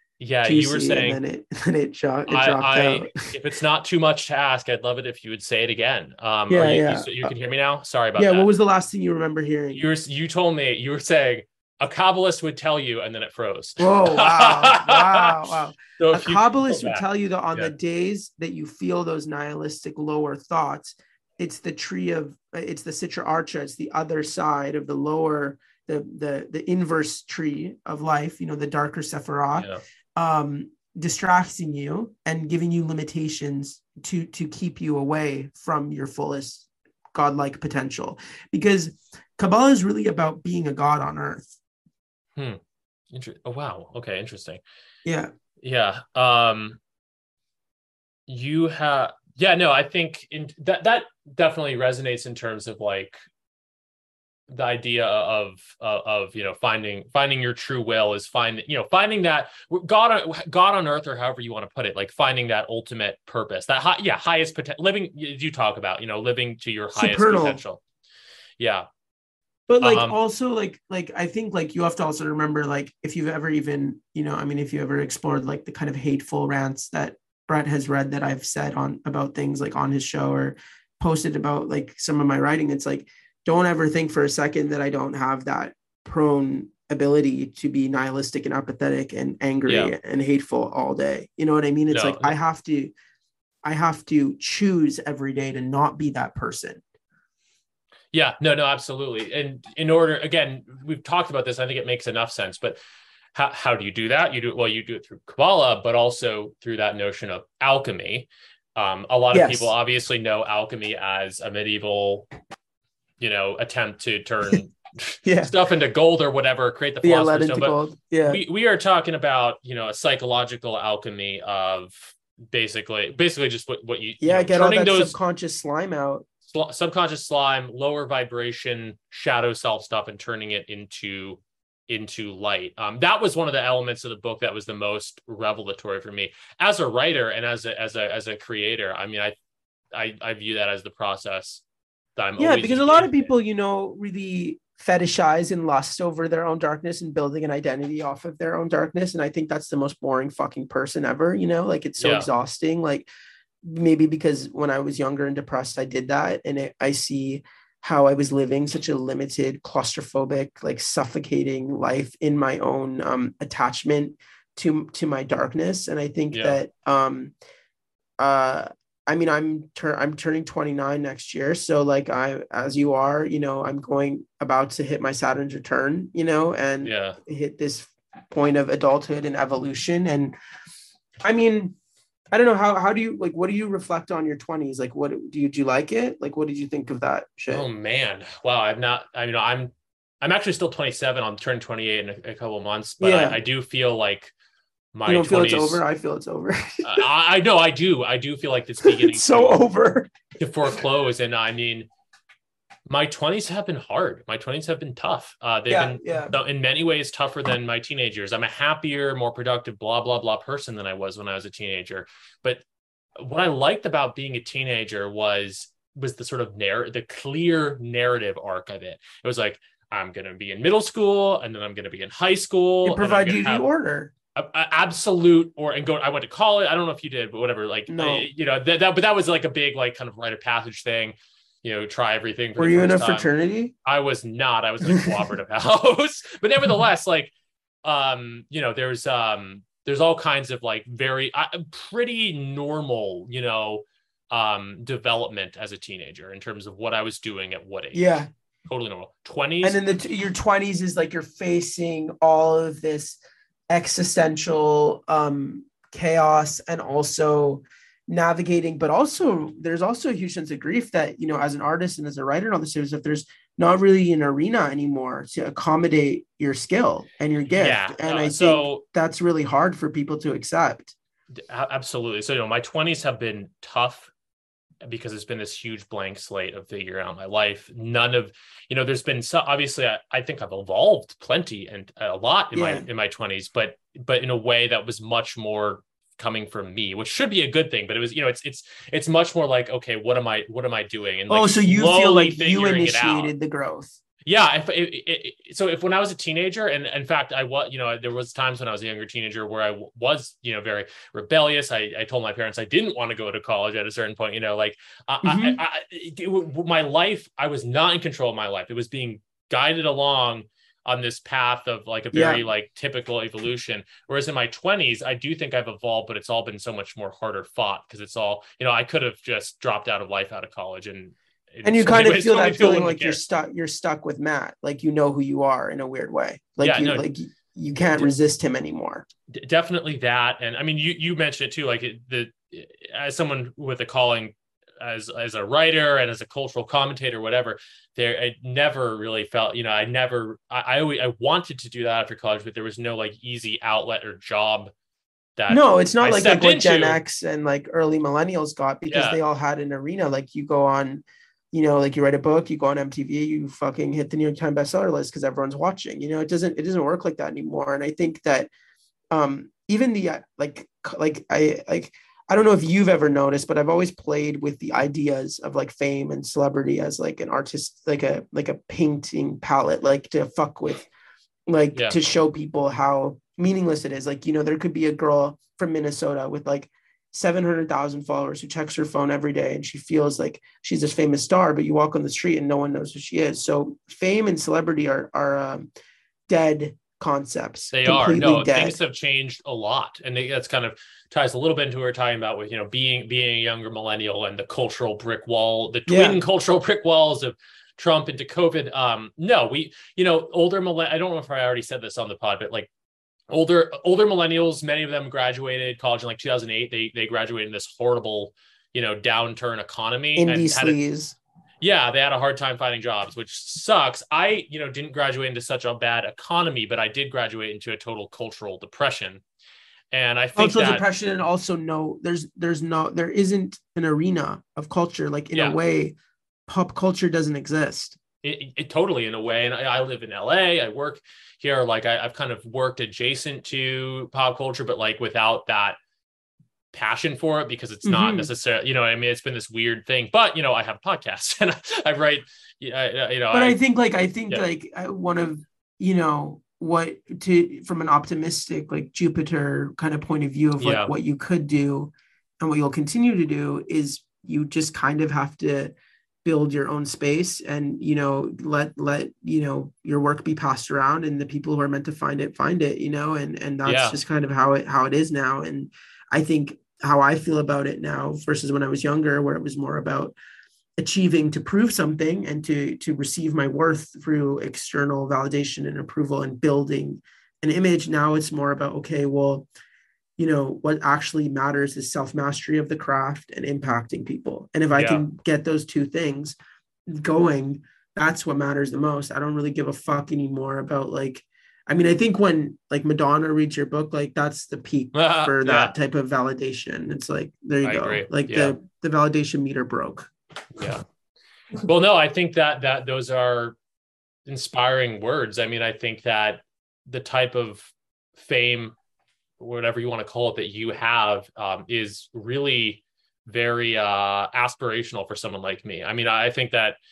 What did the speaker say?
yeah juicy, you were saying and then it then it, jo- it I, dropped I out. if it's not too much to ask, I'd love it if you would say it again. Um, Yeah, you, yeah. You, you can hear me now. Sorry about Yeah, that. Yeah, what was the last thing you remember hearing? you were you told me you were saying a Kabbalist would tell you, and then it froze. Whoa, wow, wow, wow. So A Kabbalist would tell you that on Yeah. the days that you feel those nihilistic lower thoughts, it's the tree of it's the Sitra Achra, it's the other side of the lower, the the the inverse tree of life, you know, the darker Sephiroth. Yeah. um, distracting you and giving you limitations to to keep you away from your fullest godlike potential because kabbalah is really about being a god on earth Inter- oh wow. Okay, interesting. yeah Yeah. Um you have yeah, no, I think in that that definitely resonates in terms of like the idea of of, of you know finding finding your true will is finding you know finding that god on god on earth or however you want to put it like finding that ultimate purpose that high, yeah highest potential living you talk about you know living to your highest Supernal. potential yeah but like Um, also like like i think like you have to also remember like if you've ever even you know i mean if you ever explored like the kind of hateful rants that bret has read that i've said on about things like on his show or posted about like some of my writing it's like don't ever think for a second that i don't have that prone ability to be nihilistic and apathetic and angry Yeah. and hateful all day you know what i mean it's No. like i have to i have to choose every day to not be that person Yeah, no, no, absolutely. And in order, again, we've talked about this. I think it makes enough sense. But how, how do you do that? You do well. You do it through Kabbalah, but also through that notion of alchemy. Um, a lot of people obviously know alchemy as a medieval, you know, attempt to turn yeah stuff into gold or whatever, create the yeah philosopher's led stone. But gold yeah we we are talking about you know a psychological alchemy of basically basically just what what you you yeah know, get all that those subconscious slime out sl- subconscious slime, lower vibration, shadow self stuff, and turning it into into light. Um, that was one of the elements of the book that was the most revelatory for me as a writer and as a as a as a creator. I mean, I I, I view that as the process that I'm. yeah because a lot of people you know really fetishize and lust over their own darkness and building an identity off of their own darkness and i think that's the most boring fucking person ever you know like it's so Yeah. exhausting like maybe because when i was younger and depressed i did that and it, i see how i was living such a limited claustrophobic like suffocating life in my own um attachment to to my darkness and i think Yeah. that um uh I mean, I'm tur- I'm turning 29 next year, so like I, as you are, you know, I'm going about to hit my Saturn's return, you know, and Yeah. hit this point of adulthood and evolution. And I mean, I don't know how how do you like what do you reflect on your 20s? Like, what do you do you like it? Like, what did you think of that shit? Oh man, wow! I'm not. I mean, I'm I'm actually still 27. I'm turning 28 in a, a couple of months, but Yeah. I, I do feel like my you don't feel it's over. I feel it's over. I, I know I do. I do feel like it's beginning it's so over. to foreclose. And I mean, my 20s have been hard. My 20s have been tough. Uh, they've Yeah, been yeah. in many ways tougher than my teenagers. I'm a happier, more productive, blah, blah, blah person than I was when I was a teenager. But what I liked about being a teenager was was the sort of narr the clear narrative arc of it. It was like, I'm gonna be in middle school and then I'm gonna be in high school. It provides you the order. a- a- absolute or and go i went to college i don't know if you did but whatever like No. uh, you know that, that but that was like a big like kind of rite of passage thing you know try everything for Were you in a time. fraternity? i was not i was in a cooperative house but nevertheless like um you know there's um there's all kinds of like very uh, pretty normal you know um development as a teenager in terms of what i was doing at what age Yeah. totally normal 20s And then the t- your twenties is like you're facing all of this existential um chaos and also navigating, but also there's also a huge sense of grief that you know as an artist and as a writer and all this stuff, if there's not really an arena anymore to accommodate your skill and your gift. yeah and uh, I think so that's really hard for people to accept. Absolutely. So, you know, my 20s have been tough because it's been this huge blank slate of figuring out my life. None of, you know, there's been so obviously I, I think I've evolved plenty and a lot in Yeah. my in my 20s, but but in a way that was much more coming from me, which should be a good thing. But it was, you know, it's it's it's much more like, okay, what am I what am I doing? And oh, like so you feel like you figuring it out. initiated the growth. Yeah. If, it, it, it- so if when I was a teenager, and in fact, I was, you know, there was times when I was a younger teenager where I w- was, you know, very rebellious. I, I told my parents I didn't want to go to college at a certain point, you know, like I, Mhm. I, I, my life, I was not in control of my life. It was being guided along on this path of like a very Yeah. like typical evolution. Whereas in my 20s, I do think I've evolved, but it's all been so much more harder fought because it's all, you know, I could have just dropped out of life out of college and and you so kind of ways, feel that feeling like you're stuck you're stuck with matt like you know who you are in a weird way like Yeah, you no. like you- can't resist him anymore definitely that and i mean you you mentioned it too like it, the as someone with a calling as as a writer and as a cultural commentator whatever there i never really felt you know i never i i, always, I wanted to do that after college but there was no like easy outlet or job that no it's not I like, like what gen x and like early millennials got because Yeah. they all had an arena. Like you go on you know like you write a book you go on mtv you fucking hit the new york times bestseller list because everyone's watching you know? It doesn't it doesn't work like that anymore. And i think that um even the uh, like like i like I don't know if you've ever noticed, but I've always played with the ideas of like fame and celebrity as like an artist, like a like a painting palette, like to fuck with, like Yeah. to show people how meaningless it is. Like, you know, there could be a girl from Minnesota with like 700,000 followers who checks her phone every day and she feels like she's this famous star, but you walk on the street and no one knows who she is. So fame and celebrity are are um, dead concepts. They are no dead. things have changed a lot, and it- that's kind of ties a little bit into what we're talking about with you know being being a younger millennial and the cultural brick wall, the Yeah. twin cultural brick walls of Trump into COVID. Um, no, we you know older millenn. I don't know if I already said this on the pod, but like older older millennials, many of them graduated college in like 2008. They they graduated in this horrible you know downturn economy indie and had a-. yeah, they had a hard time finding jobs, which sucks. I, you know, didn't graduate into such a bad economy, but I did graduate into a total cultural depression. And I think cultural that depression and also no there's there's no there isn't an arena of culture like in Yeah. a way pop culture doesn't exist it, it totally in a way. And I, I live in LA. I work here. Like I, I've kind of worked adjacent to pop culture, but like without that passion for it because it's not Mhm. necessarily, you know, I mean, it's been this weird thing, but you know, I have a podcast and I, I write, yeah, you know, but I, I, think like I think yeah. like one of you know what to from an optimistic like Jupiter kind of point of view of like Yeah. what you could do and what you'll continue to do is you just kind of have to build your own space and you know let let you know your work be passed around and the people who are meant to find it find it you know and and that's Yeah. just kind of how it how it is now and I think how I feel about it now versus when I was younger where it was more about achieving to prove something and to to receive my worth through external validation and approval and building an image. Now it's more about okay well you know what actually matters is self mastery of the craft and impacting people. And if i Yeah. can get those two things going that's what matters the most. I don't really give a fuck anymore about like I mean, I think when like Madonna reads your book, like that's the peak for that type of validation. It's like there you I go. agree. Like Yeah. the the validation meter broke. yeah well no i think that that those are inspiring words i mean i think that the type of fame whatever you want to call it that you have um, is really very uh aspirational for someone like me i mean i think that